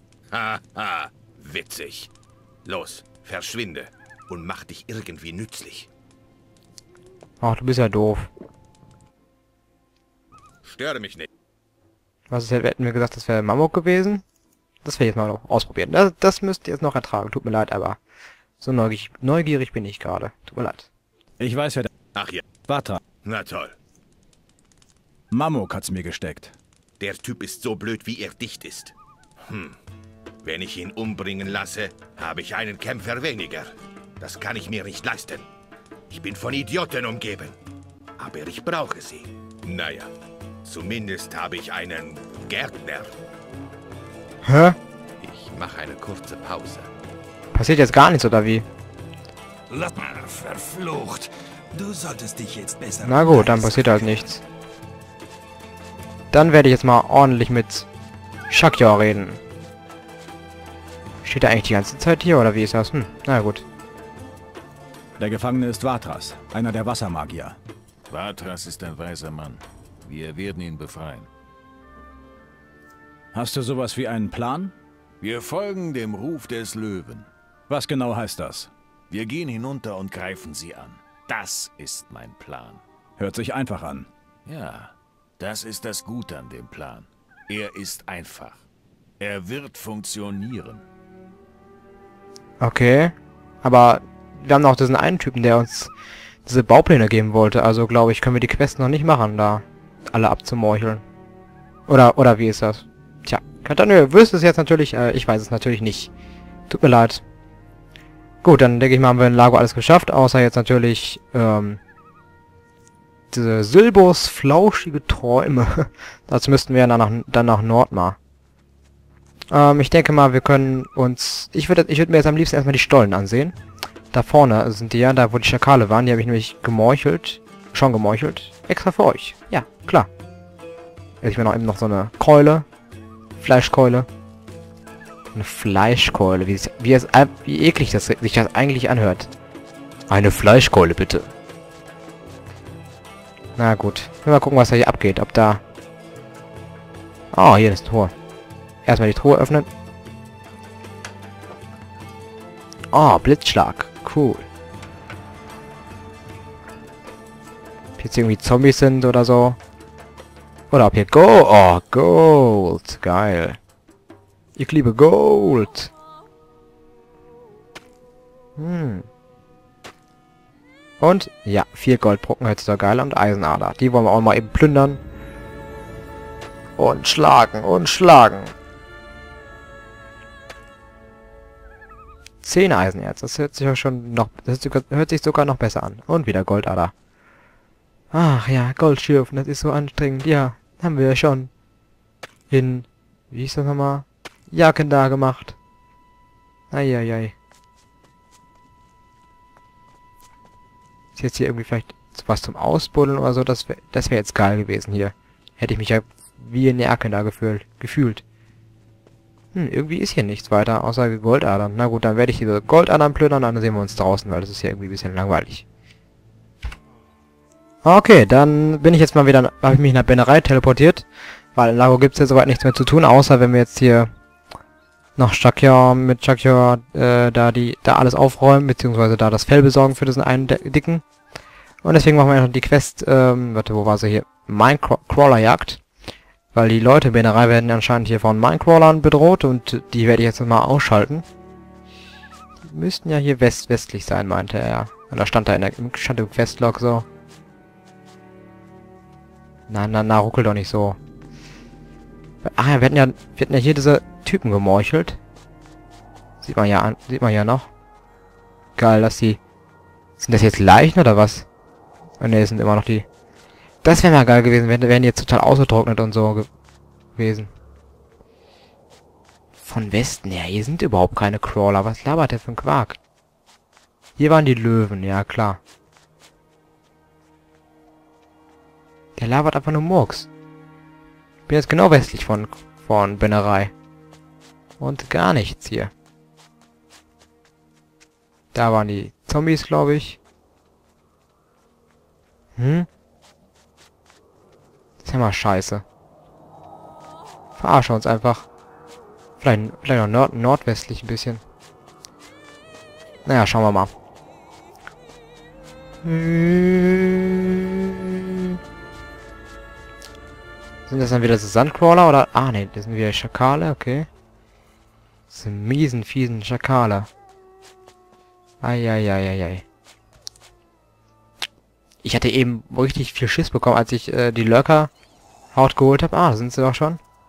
Haha, witzig. Los, verschwinde und mach dich irgendwie nützlich. Ach, du bist ja doof. Störe mich nicht. Was ist, hätten wir gesagt, das wäre Mammut gewesen? Das werde ich jetzt mal noch ausprobieren. Das, das müsst ihr jetzt noch ertragen. Tut mir leid, aber so neugierig, neugierig bin ich gerade. Tut mir leid. Ich weiß, wer der... Ach ja, Vatra. na toll. Mammok hat's mir gesteckt. Der Typ ist so blöd, wie er dicht ist. Hm. Wenn ich ihn umbringen lasse, habe ich einen Kämpfer weniger. Das kann ich mir nicht leisten. Ich bin von Idioten umgeben. Aber ich brauche sie. Naja, zumindest habe ich einen Gärtner. Hä? Ich mache eine kurze Pause. Passiert jetzt gar nichts, oder wie? Verflucht. Du solltest dich jetzt besser... Na gut, dann passiert halt nichts. Dann werde ich jetzt mal ordentlich mit Shakya reden. Steht er eigentlich die ganze Zeit hier, oder wie ist das? Hm, na gut. Der Gefangene ist Vatras, einer der Wassermagier. Vatras ist ein weiser Mann. Wir werden ihn befreien. Hast du sowas wie einen Plan? Wir folgen dem Ruf des Löwen. Was genau heißt das? Wir gehen hinunter und greifen sie an. Das ist mein Plan. Hört sich einfach an. Ja, das ist das Gute an dem Plan. Er ist einfach. Er wird funktionieren. Okay. Aber wir haben noch diesen einen Typen, der uns diese Baupläne geben wollte. Also glaube ich, können wir die Quest noch nicht machen, da alle abzumorcheln. Oder, oder wie ist das? Tja, Katanö, wüsste es jetzt natürlich, äh, ich weiß es natürlich nicht. Tut mir leid. Gut, dann denke ich mal, haben wir in Lago alles geschafft, außer jetzt natürlich, ähm, diese Silbos flauschige Träume. Dazu müssten wir ja dann nach, dann nach Nordmar. Ähm, ich denke mal, wir können uns... Ich würde ich würd mir jetzt am liebsten erstmal die Stollen ansehen. Da vorne sind die ja, da wo die Schakale waren. Die habe ich nämlich gemorchelt. Schon gemorchelt. Extra für euch. Ja, klar. Ich mir noch eben noch so eine Keule. Fleischkeule. Eine Fleischkeule. Wie, es, wie, es, wie eklig das sich das eigentlich anhört. Eine Fleischkeule, bitte. Na gut. Mal gucken, was da hier abgeht. Ob da... Oh, hier ist das Tor. Erstmal die Truhe öffnen. Oh, Blitzschlag. Cool. Ob jetzt irgendwie Zombies sind oder so. Oder ob hier Gold... Oh, Gold. Geil. Ich liebe Gold. Hm. Und, ja, vier Goldbrocken an und Eisenader. Die wollen wir auch mal eben plündern. Und schlagen und schlagen. Zehn Eisenerz. Das hört sich ja schon noch... Das hört sich sogar noch besser an. Und wieder Goldader. Ach ja, Goldschürfen, das ist so anstrengend. Ja, haben wir ja schon in... Wie hieß das nochmal? Jacken da gemacht. Eieiei. Ist jetzt hier irgendwie vielleicht was zum Ausbuddeln oder so? Das wäre das wär jetzt geil gewesen hier. Hätte ich mich ja wie in Jacken da gefühlt. gefühlt. Hm, irgendwie ist hier nichts weiter, außer Goldadern. Na gut, dann werde ich diese Goldadern plündern, dann sehen wir uns draußen, weil das ist ja irgendwie ein bisschen langweilig. Okay, dann bin ich jetzt mal wieder, habe ich mich nach Bennerei teleportiert, weil in Lago gibt es ja soweit nichts mehr zu tun, außer wenn wir jetzt hier noch Shakya mit Shakya äh, da die da alles aufräumen, beziehungsweise da das Fell besorgen für diesen einen Dicken. Und deswegen machen wir noch die Quest, ähm, warte, wo war sie hier? Minecrawler-Jagd. Weil die Leute in Bennerei werden anscheinend hier von Minecrawlern bedroht und die werde ich jetzt mal ausschalten. Die müssten ja hier west westlich sein, meinte er. Und da stand da in der, stand im Questlog so. Na, na, na, ruckel doch nicht so. Ach ja, wir hatten ja, wir hatten ja hier diese Typen gemorchelt. Sieht man ja an, sieht man ja noch. Geil, dass die... Sind das jetzt Leichen oder was? Oh ne, sind immer noch die... Das wäre mal geil gewesen, wenn wären die jetzt total ausgetrocknet und so ge gewesen. Von Westen her, hier sind überhaupt keine Crawler. Was labert der für ein Quark? Hier waren die Löwen, ja klar. Der labert einfach nur Murks. Bin jetzt genau westlich von, von Bennerei. Und gar nichts hier. Da waren die Zombies, glaube ich. Hm? Das ist ja mal scheiße. Verarsche uns einfach. Vielleicht, vielleicht noch nord nordwestlich ein bisschen. Naja, schauen wir mal. Hm. Sind das dann wieder so Sandcrawler oder... Ah, ne, das sind wieder Schakale, okay. Das sind miesen, fiesen Schakale. Eieieiei. Ich hatte eben richtig viel Schiss bekommen, als ich äh, die Lurker-Haut geholt habe. Ah, sind sie auch schon.